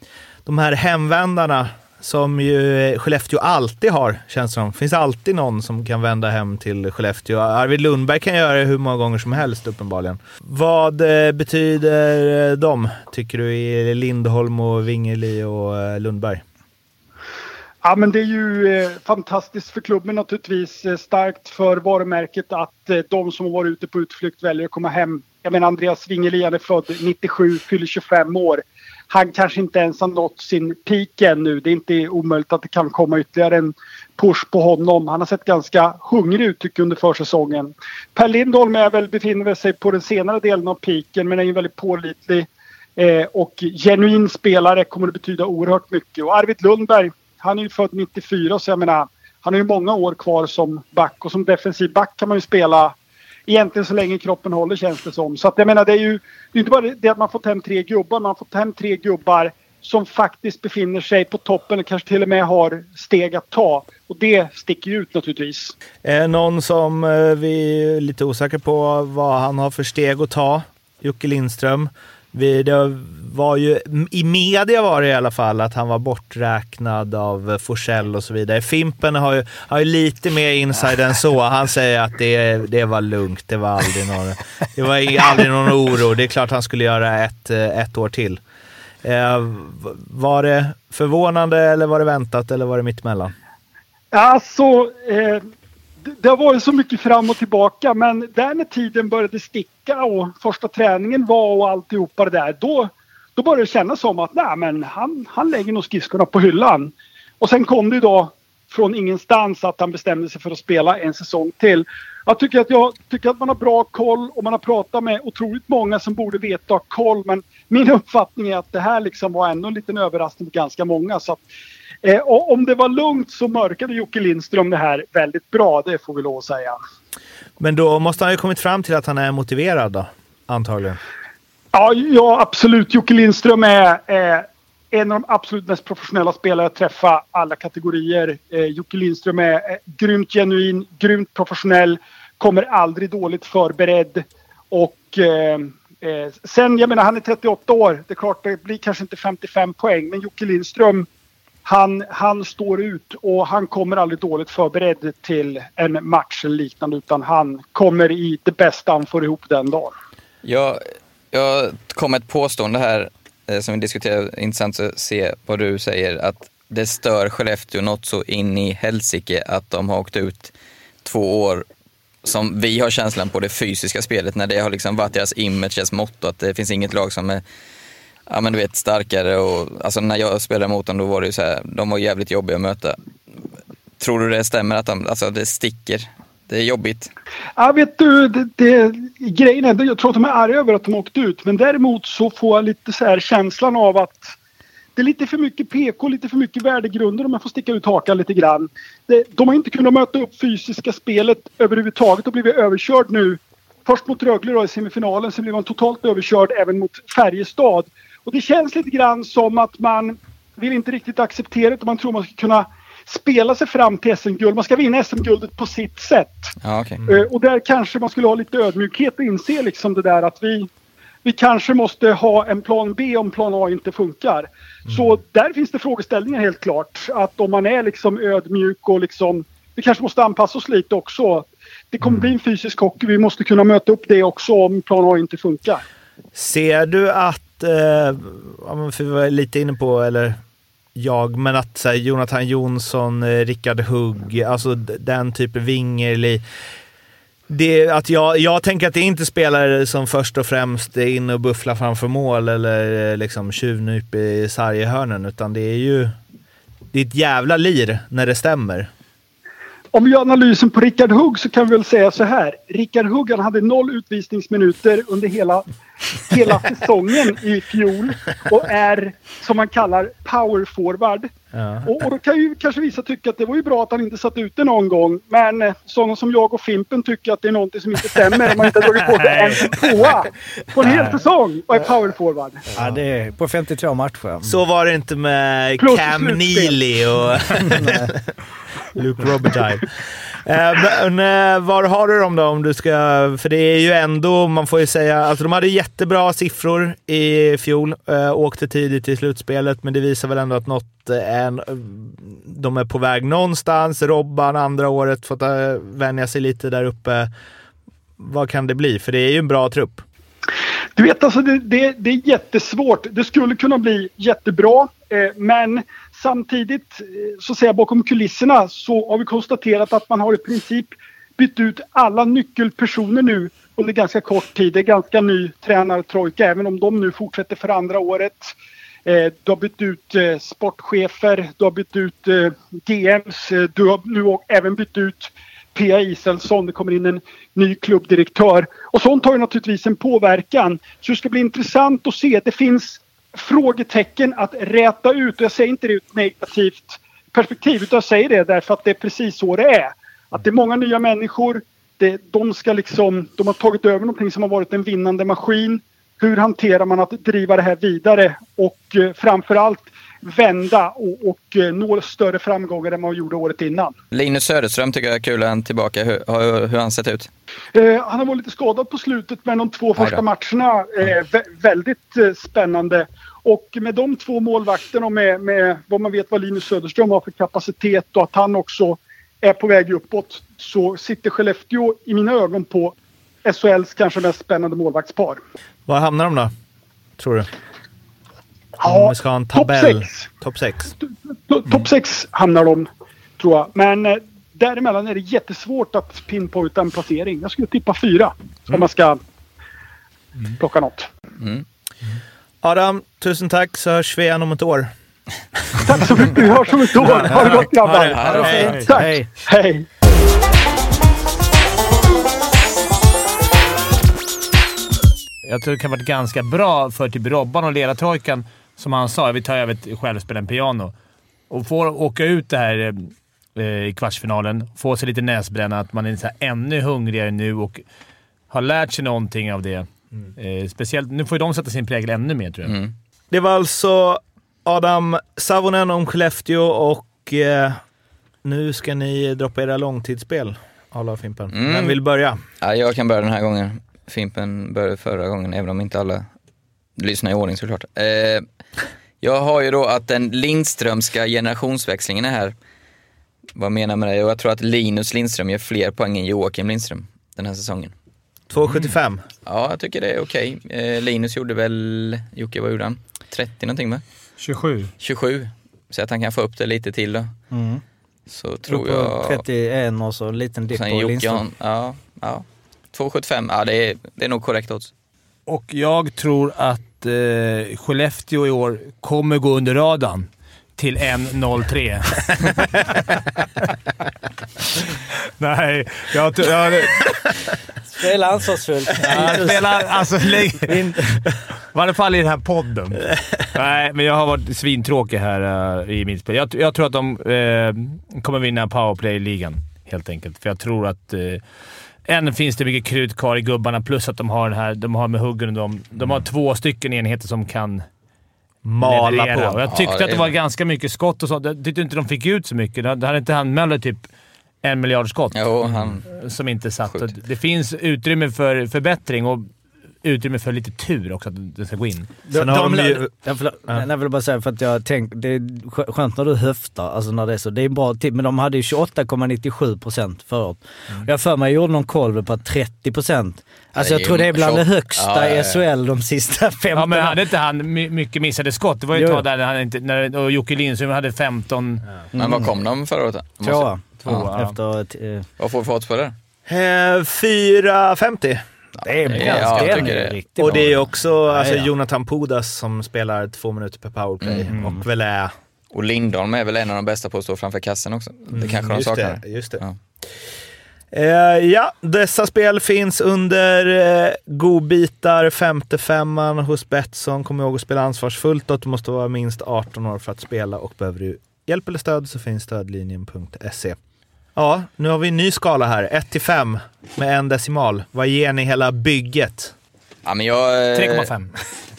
de här hemvändarna som ju Skellefteå alltid har, känns det som. finns alltid någon som kan vända hem till Skellefteå. Arvid Lundberg kan göra det hur många gånger som helst uppenbarligen. Vad eh, betyder eh, de, tycker du, i Lindholm och Wingerli och eh, Lundberg? Ja, men det är ju eh, fantastiskt för klubben naturligtvis. Eh, starkt för varumärket att eh, de som har varit ute på utflykt väljer att komma hem. Jag menar Andreas Wingerli, han är född 97, fyller 25 år. Han kanske inte ens har nått sin peak ännu. Det är inte omöjligt att det kan komma ytterligare en push på honom. Han har sett ganska hungrig ut tycker jag under försäsongen. Per Lindholm är väl, befinner sig på den senare delen av peaken men är ju väldigt pålitlig. Eh, och genuin spelare kommer att betyda oerhört mycket. Och Arvid Lundberg, han är ju född 94 så jag menar, han har ju många år kvar som back och som defensiv back kan man ju spela egentligen så länge kroppen håller känns det som. Så att jag menar det är ju det är inte bara det att man fått hem tre gubbar, man har fått hem tre gubbar som faktiskt befinner sig på toppen och kanske till och med har steg att ta. Och det sticker ju ut naturligtvis. Eh, någon som eh, vi är lite osäkra på vad han har för steg att ta. Jocke Lindström. Vi, det var ju, I media var det i alla fall att han var borträknad av Forsell och så vidare. Fimpen har ju, har ju lite mer inside än så. Han säger att det, det var lugnt. Det var aldrig någon, det var aldrig någon oro. Det är klart han skulle göra ett, ett år till. Eh, var det förvånande eller var det väntat eller var det mittemellan? Alltså, eh, det, har varit så mycket fram och tillbaka men där när tiden började sticka och första träningen var och alltihopa det där. Då, då började det kännas som att nej, men han, han lägger nog skridskorna på hyllan. Och sen kom det ju då från ingenstans att han bestämde sig för att spela en säsong till. Jag tycker att, jag tycker att man har bra koll och man har pratat med otroligt många som borde veta och koll. Men min uppfattning är att det här liksom var ändå en liten överraskning för ganska många. Så att, eh, och om det var lugnt så mörkade Jocke Lindström det här väldigt bra. Det får vi lov att säga. Men då måste han ju kommit fram till att han är motiverad då, antagligen. Ja, ja absolut. Jocke Lindström är eh, en av de absolut mest professionella spelare jag träffat alla kategorier. Eh, Jocke Lindström är eh, grymt genuin, grymt professionell, kommer aldrig dåligt förberedd. Och eh, eh, sen, jag menar han är 38 år. Det är klart det blir kanske inte 55 poäng, men Jocke Lindström han, han står ut och han kommer aldrig dåligt förberedd till en match eller liknande utan han kommer i det bästa han får ihop den dagen. Jag, jag kom med ett påstående här Eh, som vi diskuterade, intressant att se vad du säger, att det stör Skellefteå något så in i helsike att de har åkt ut två år som vi har känslan på det fysiska spelet, när det har liksom varit deras image, deras motto, att det finns inget lag som är ja, men du vet, starkare. Och, alltså, när jag spelade mot dem då var det ju så här, de var jävligt jobbiga att möta. Tror du det stämmer att de, alltså, det sticker? Det är jobbigt. Ja, vet du, det, det, grejen är, jag tror att de är arga över att de åkte ut. Men däremot så får jag lite så här känslan av att det är lite för mycket PK, lite för mycket värdegrunder om jag får sticka ut hakan lite grann. Det, de har inte kunnat möta upp fysiska spelet överhuvudtaget och blivit överkörd nu först mot Rögle då i semifinalen, sen blev man totalt överkörd även mot Färjestad. Och det känns lite grann som att man vill inte riktigt acceptera det. Man tror man ska kunna spela sig fram till SM-guld. Man ska vinna SM-guldet på sitt sätt. Ja, okej. Eh, Och där kanske man skulle ha lite ödmjukhet och inse liksom det där att vi, vi kanske måste ha en plan B om plan A inte funkar. Så där finns det frågeställningar helt klart. Att om man är liksom ödmjuk och liksom, vi kanske måste anpassa oss lite också. Det kommer bli en fysisk hockey. Vi måste kunna möta upp det också om plan A inte funkar. Ser du att, eh, för vi var lite inne på, eller jag, men att så här, Jonathan Jonsson, eh, Rickard Hugg, alltså den typen Wingerli. Det, att jag, jag tänker att det är inte spelare som först och främst är inne och bufflar framför mål eller eh, liksom tjuvnyp i sarghörnen, utan det är ju det är ett jävla lir när det stämmer. Om vi gör analysen på Rickard Hugg så kan vi väl säga så här. Rickard Hugg han hade noll utvisningsminuter under hela, hela säsongen i fjol och är som man kallar power forward. Ja. Och, och då kan ju kanske vissa tycka att det var ju bra att han inte satt ute någon gång. Men eh, sådana som jag och Fimpen tycker att det är någonting som inte stämmer. Man inte har dragit på sig en tvåa på en hel säsong och är power forward. Ja, det är på 52 matcher. Så var det inte med Plus Cam. Neely och Luke Robitaille. Eh, men eh, var har du dem då? Om du ska, för det är ju ändå, man får ju säga, alltså de hade jättebra siffror i fjol. Eh, åkte tidigt i slutspelet, men det visar väl ändå att något eh, är, de är på väg någonstans. Robban andra året, fått eh, vänja sig lite där uppe. Vad kan det bli? För det är ju en bra trupp. Du vet, alltså det, det, det är jättesvårt. Det skulle kunna bli jättebra. Eh, men samtidigt, eh, så säga bakom kulisserna, så har vi konstaterat att man har i princip bytt ut alla nyckelpersoner nu under ganska kort tid. Det är ganska ny tränartrojka, även om de nu fortsätter för andra året. Eh, du har bytt ut eh, sportchefer, du har bytt ut eh, GMs, eh, du har nu även bytt ut Pia Iselsson, det kommer in en ny klubbdirektör. Och sånt har ju naturligtvis en påverkan. Så det ska bli intressant att se. Det finns frågetecken att räta ut. Och jag säger inte det ur ett negativt perspektiv, utan jag säger det därför att det är precis så det är. Att det är många nya människor. Det, de, ska liksom, de har tagit över någonting som har varit en vinnande maskin. Hur hanterar man att driva det här vidare? Och eh, framförallt vända och, och eh, nå större framgångar än man gjorde året innan. Linus Söderström tycker jag är kul att han tillbaka. Hur, hur, har han sett ut? Eh, han har varit lite skadad på slutet men de två första matcherna är vä- väldigt eh, spännande. Och med de två målvakterna och med, med vad man vet vad Linus Söderström har för kapacitet och att han också är på väg uppåt så sitter Skellefteå i mina ögon på SHLs kanske mest spännande målvaktspar. Var hamnar de då? Tror du? Om Ja, vi ska ha en topp tabell. Topp sex. To- Topp sex hamnar de, tror jag. Men eh, däremellan är det jättesvårt att pinpointa en placering. Jag skulle tippa fyra om man ska plocka något. Adam, tusen tack så hörs vi igen om ett år. Tack så mycket. Vi hörs om ett år. Ha det gott grabbar. Ha Hej. Tack. Hej. Hej. Jag tror det kan varit ganska bra för typ Robban och ledartrojkan, som han sa, vi tar över ett självspelande piano. Och får åka ut det här eh, i kvartsfinalen, få sig lite näsbränna, att man är så här ännu hungrigare nu och har lärt sig någonting av det. Eh, speciellt, nu får ju de sätta sin prägel ännu mer tror jag. Mm. Det var alltså Adam Savonen om Skellefteå och eh, nu ska ni droppa era långtidsspel, och Fimpen. Mm. Vem vill börja? Ja, jag kan börja den här gången. Fimpen började förra gången, även om inte alla lyssnar i ordning såklart. Eh, jag har ju då att den Lindströmska generationsväxlingen är här. Vad menar jag med det? Jag tror att Linus Lindström gör fler poäng än Joakim Lindström den här säsongen. 2,75. Ja, jag tycker det är okej. Eh, Linus gjorde väl, Jocke vad gjorde han? 30 någonting va? 27. 27. Så att han kan få upp det lite till då. Mm. Så tror jag... 31 och så en liten dipp på Lindström. ja, ja. 2,75. Ja, det är, det är nog korrekt odds. Och jag tror att eh, Skellefteå i år kommer gå under radarn till 1.03. Nej, jag tror... Jag, Spela ansvarsfullt. jag spelar... Alltså, lägg, I varje fall i den här podden. Nej, men jag har varit svintråkig här eh, i mitt spel. Jag, jag tror att de eh, kommer vinna powerplay-ligan, helt enkelt. För jag tror att eh, än finns det mycket krut kvar i gubbarna, plus att de har den här, de har med huggen och de, de har två stycken enheter som kan Mala leverera. på. Och jag tyckte Ja, att det det- var ganska mycket skott och så. Jag tyckte inte de fick ut så mycket. Det hade inte han Möller typ en miljard skott Jo, han... som inte satt. Det finns utrymme för förbättring och utrymme för lite tur också, att det ska gå in. De, Sen har de de, ju- jag, förlåt, jag vill bara säga för att jag tänk, det är skö- skönt när du höftar, alltså när det är så. Det är bra tipp, men de hade ju 28,97 procent förra året. Jag har för mig jag gjorde någon koll på 30 procent. Alltså jag tror det är bland det högsta Ja, ja, ja. i SHL de sista 15 Ja, men hade inte han my- mycket missade skott? Det var ju ett tag där han inte, när, och Jocke Lindström hade 15... Men vad kom de förra året? Tvåa. Tvåa, ja. Efter eh, Vad får vi för odds på det? Eh, 4,50. Det är Ja, ganska jag den är det. riktigt Och det är bra. också alltså, ja. Jonathan Pudas som spelar två minuter per powerplay Mm. och väl är... Och Lindholm är väl en av de bästa på att stå framför kassen också. Det kanske de just saknar. det, just det. Ja. Eh, ja, dessa spel finns under eh, godbitar, femte femman hos Betsson. Kom ihåg att spela ansvarsfullt och du måste vara minst 18 år för att spela och behöver du hjälp eller stöd så finns stödlinjen.se. Ja, nu har vi en ny skala här. 1 till 5 med en decimal. Vad ger ni hela bygget? Ja, men jag... eh, 3,5.